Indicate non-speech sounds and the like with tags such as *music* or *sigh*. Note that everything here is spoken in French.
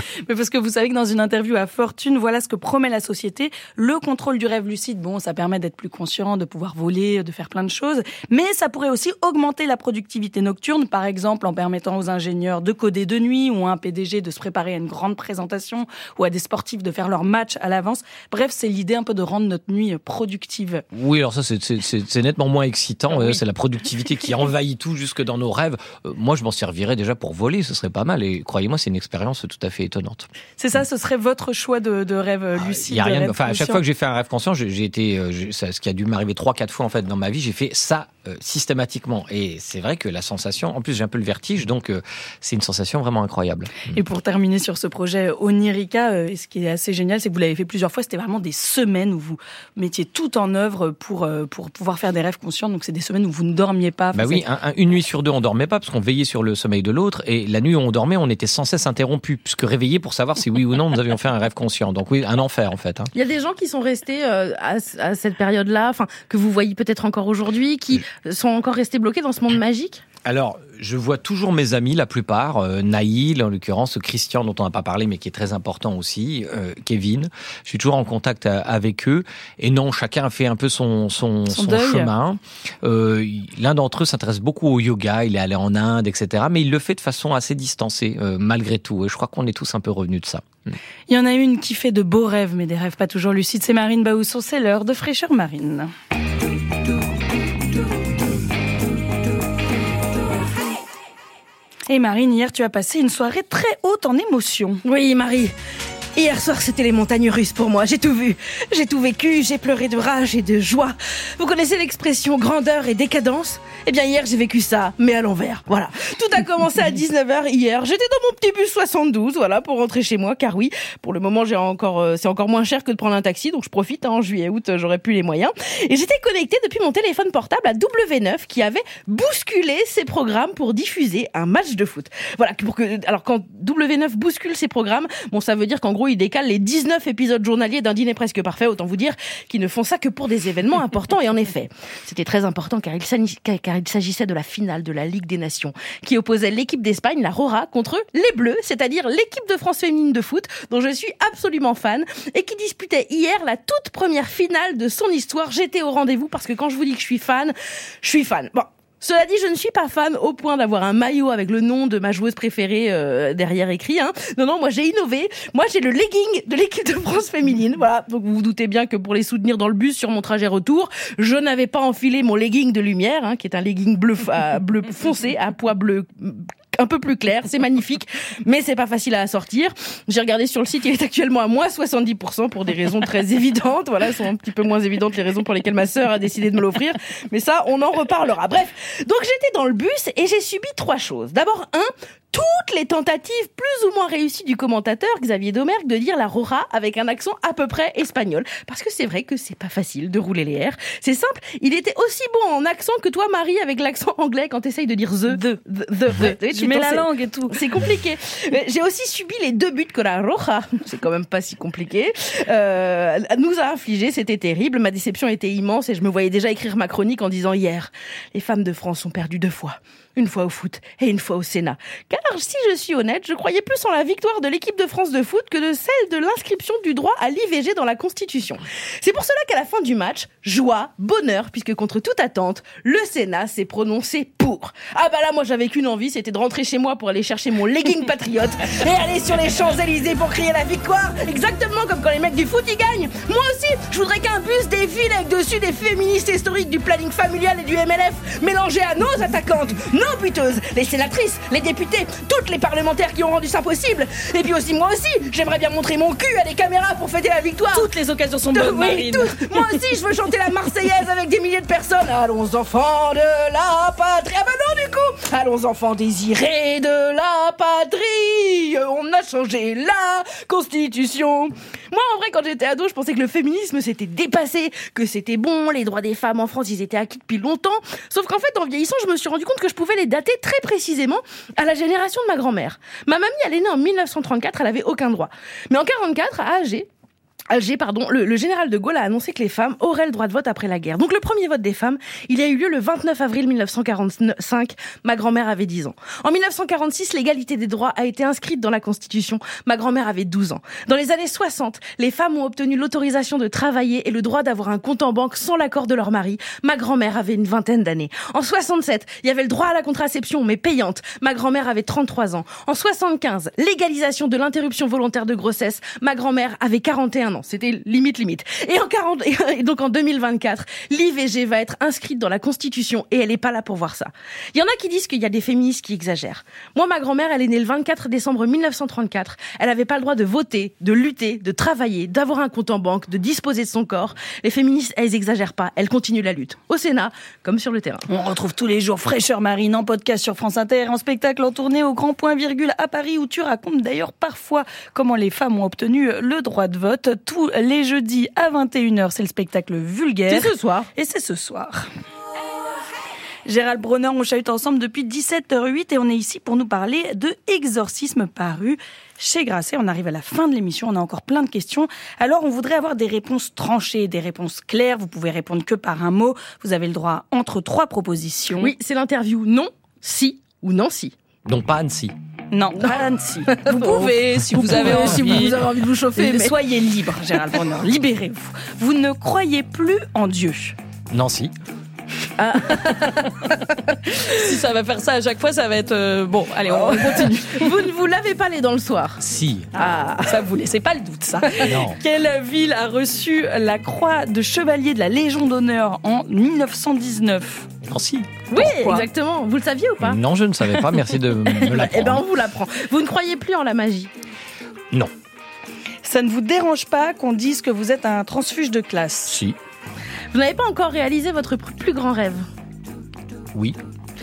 mais parce que vous savez que dans une interview à Fortune, voilà ce que promet la société le contrôle du rêve lucide. Bon, ça permet d'être plus conscient, de pouvoir voler, de faire plein de choses, mais ça pourrait aussi augmenter la productivité nocturne, par exemple en permettant aux ingénieurs de coder de nuit ou à un PDG de se préparer à une grande présentation ou à des sportifs de faire leur match à l'avance. Bref, c'est l'idée un peu de rendre notre nuit productive. Oui, alors ça, c'est nettement moins excitant. Ah c'est la productivité qui *laughs* envahit tout jusque dans nos rêves. Euh, moi, je m'en servirais déjà pour voler, ce serait pas mal. Et croyez-moi, c'est une expérience tout à fait étonnante. C'est ça, ce serait votre choix de, rêve ah, lucide. y a rien. Enfin, à chaque fois que j'ai fait un rêve conscient, j'ai été, euh, ce qui a dû m'arriver trois, quatre fois en fait dans ma vie, j'ai fait ça euh, systématiquement. Et c'est vrai que la sensation, en plus j'ai un peu le vertige, donc c'est une sensation vraiment incroyable. Et pour terminer sur ce projet Onirica, ce qui est assez génial, c'est que vous l'avez fait plusieurs fois. C'était vraiment des semaines où vous mettiez tout en œuvre pour, euh, pour pouvoir faire des rêves conscients. Donc, c'est des semaines où vous ne dormiez pas. Bah oui, une nuit sur deux, on dormait pas parce qu'on veillait sur le sommeil de l'autre. Et la nuit où on dormait, on était sans cesse interrompu, puisque réveillé pour savoir si oui ou non nous avions fait un rêve conscient. Donc, oui, un enfer, en fait. Hein. Il y a des gens qui sont restés euh, à, cette période-là, enfin, que vous voyez peut-être encore aujourd'hui, qui sont encore restés bloqués dans ce monde magique? Alors, je vois toujours mes amis, la plupart, euh, Naïl, en l'occurrence, Christian, dont on n'a pas parlé, mais qui est très important aussi, euh, Kevin. Je suis toujours en contact euh, avec eux. Et non, chacun a fait un peu son, son, son, chemin. Euh, L'un d'entre eux s'intéresse beaucoup au yoga, il est allé en Inde, etc. Mais il le fait de façon assez distancée, euh, malgré tout. Et je crois qu'on est tous un peu revenus de ça. Il y en a une qui fait de beaux rêves, mais des rêves pas toujours lucides. C'est Marine Baousson, c'est l'heure de fraîcheur marine. Et Marine, hier, tu as passé une soirée très haute en émotions. Oui, Marie. Hier soir, c'était les montagnes russes pour moi. J'ai tout vu. J'ai tout vécu. J'ai pleuré de rage et de joie. Vous connaissez l'expression grandeur et décadence? Eh bien, hier, j'ai vécu ça, mais à l'envers. Voilà. Tout a commencé à 19h hier. J'étais dans mon petit bus 72, voilà, pour rentrer chez moi, car oui, pour le moment, j'ai encore, euh, c'est encore moins cher que de prendre un taxi, donc je profite. hein, en juillet, août, euh, j'aurais plus les moyens. Et j'étais connectée depuis mon téléphone portable à W9, qui avait bousculé ses programmes pour diffuser un match de foot. Voilà. Pour que, alors quand W9 bouscule ses programmes, bon, ça veut dire qu'en gros, il décale les 19 épisodes journaliers d'un dîner presque parfait. Autant vous dire qu'ils ne font ça que pour des événements importants. Et en effet, c'était très important car il s'agissait de la finale de la Ligue des Nations qui opposait l'équipe d'Espagne, la Rora, contre les Bleus, c'est-à-dire l'équipe de France féminine de foot dont je suis absolument fan et qui disputait hier la toute première finale de son histoire. J'étais au rendez-vous parce que quand je vous dis que je suis fan, je suis fan. Bon. Cela dit, je ne suis pas fan au point d'avoir un maillot avec le nom de ma joueuse préférée euh, derrière écrit. Hein. Non, non, moi j'ai innové. Moi j'ai le legging de l'équipe de France féminine. Voilà, donc vous vous doutez bien que pour les soutenir dans le bus sur mon trajet retour, je n'avais pas enfilé mon legging de lumière, hein, qui est un legging bleu, à- bleu foncé à pois bleu un peu plus clair, c'est magnifique, mais c'est pas facile à assortir. J'ai regardé sur le site, il est actuellement à moins 70% pour des raisons très *laughs* évidentes. Voilà, sont un petit peu moins évidentes les raisons pour lesquelles ma sœur a décidé de me l'offrir, mais ça, on en reparlera. Bref, donc j'étais dans le bus et j'ai subi trois choses. D'abord, un, toutes les tentatives plus ou moins réussies du commentateur Xavier Domergue de dire la Rora avec un accent à peu près espagnol. Parce que c'est vrai que c'est pas facile de rouler les R. C'est simple, il était aussi bon en accent que toi, Marie, avec l'accent anglais quand t'essayes de dire the. The. The. the, the. Je mets la langue et tout. c'est compliqué. *laughs* Euh, J'ai aussi subi les deux buts que la Roja, *laughs* c'est quand même pas si compliqué, euh, nous a infligé. C'était terrible. Ma déception était immense et je me voyais déjà écrire ma chronique en disant hier, les femmes de France ont perdu deux fois. Une fois au foot et une fois au Sénat. Car si je suis honnête, je croyais plus en la victoire de l'équipe de France de foot que de celle de l'inscription du droit à l'IVG dans la Constitution. C'est pour cela qu'à la fin du match, joie, bonheur, puisque contre toute attente, le Sénat s'est prononcé pour. Ah bah là, moi j'avais qu'une envie, c'était de rentrer chez moi pour aller chercher mon legging patriote et aller sur les Champs-Élysées pour crier la victoire, exactement comme quand les mecs du foot y gagnent. Moi aussi, je voudrais qu'un bus défile avec dessus des féministes historiques du planning familial et du MLF mélangés à nos attaquantes, nos buteuses, les sénatrices, les députés, toutes les parlementaires qui ont rendu ça possible. Et puis aussi, moi aussi, j'aimerais bien montrer mon cul à des caméras pour fêter la victoire. Toutes les occasions sont bonnes, Oui, Marine. Moi aussi, je veux chanter la Marseillaise avec des milliers de personnes. Allons enfants de la patrie. Ah bah non, du coup. Allons enfants désirés de la patrie. On a changé la constitution. Moi, en vrai, quand j'étais ado, je pensais que le féminisme s'était dépassé, que c'était bon, les droits des femmes en France, ils étaient acquis depuis longtemps. Sauf qu'en fait, en vieillissant, je me suis rendu compte que je pouvais les dater très précisément à la génération de ma grand-mère. Ma mamie, elle est née en 1934, elle avait aucun droit. Mais en 44, à Alger, Alger, pardon, le, général de Gaulle a annoncé que les femmes auraient le droit de vote après la guerre. Donc le premier vote des femmes, il a eu lieu le 29 avril 1945. Ma grand-mère avait 10 ans. En 1946, l'égalité des droits a été inscrite dans la Constitution. Ma grand-mère avait 12 ans. Dans les années 60, les femmes ont obtenu l'autorisation de travailler et le droit d'avoir un compte en banque sans l'accord de leur mari. Ma grand-mère avait une vingtaine d'années. En 67, il y avait le droit à la contraception, mais payante. Ma grand-mère avait 33 ans. En 75, légalisation de l'interruption volontaire de grossesse. Ma grand-mère avait 41 ans. C'était limite, limite. Et en 40, et donc en 2024, l'IVG va être inscrite dans la Constitution et elle est pas là pour voir ça. Il y en a qui disent qu'il y a des féministes qui exagèrent. Moi, ma grand-mère, elle est née le 24 décembre 1934. Elle avait pas le droit de voter, de lutter, de travailler, d'avoir un compte en banque, de disposer de son corps. Les féministes, elles exagèrent pas. Elles continuent la lutte. Au Sénat, comme sur le terrain. On retrouve tous les jours Fraîcheur Marine en podcast sur France Inter, en spectacle en tournée au Grand Point Virgule à Paris où tu racontes d'ailleurs parfois comment les femmes ont obtenu le droit de vote. Tous les jeudis à 21h, c'est le spectacle vulgaire. C'est ce soir. Et c'est ce soir. Gérald Bronner, on chahute ensemble depuis 17h08 et on est ici pour nous parler de Exorcisme paru chez Grasset. On arrive à la fin de l'émission, on a encore plein de questions. Alors on voudrait avoir des réponses tranchées, des réponses claires. Vous pouvez répondre que par un mot. Vous avez le droit entre trois propositions. Oui, c'est l'interview non, si ou Nancy. Donc pas Annecy. Non, pas *laughs* Annecy. Vous pouvez, si vous, Vous avez pouvez, envie. si vous avez envie de vous chauffer, mais- Soyez libre, Gérald Bronner. Libérez-vous. Vous ne croyez plus en Dieu. Nancy. Ah. *laughs* si ça va faire ça à chaque fois, ça va être euh, bon. Allez, on continue. *laughs* vous ne vous lavez pas les dents le soir Si. Ah, ça vous laissez pas le doute, ça. Non. *laughs* Quelle ville a reçu la croix de chevalier de la Légion d'honneur en 1919 Nancy. Oui, Pourquoi exactement. Vous le saviez ou pas Non, je ne savais pas. Merci de me Eh ben, on l'apprendre. vous l'apprend. Vous ne croyez plus en la magie Non. Ça ne vous dérange pas qu'on dise que vous êtes un transfuge de classe Si. Vous n'avez pas encore réalisé votre plus grand rêve Oui.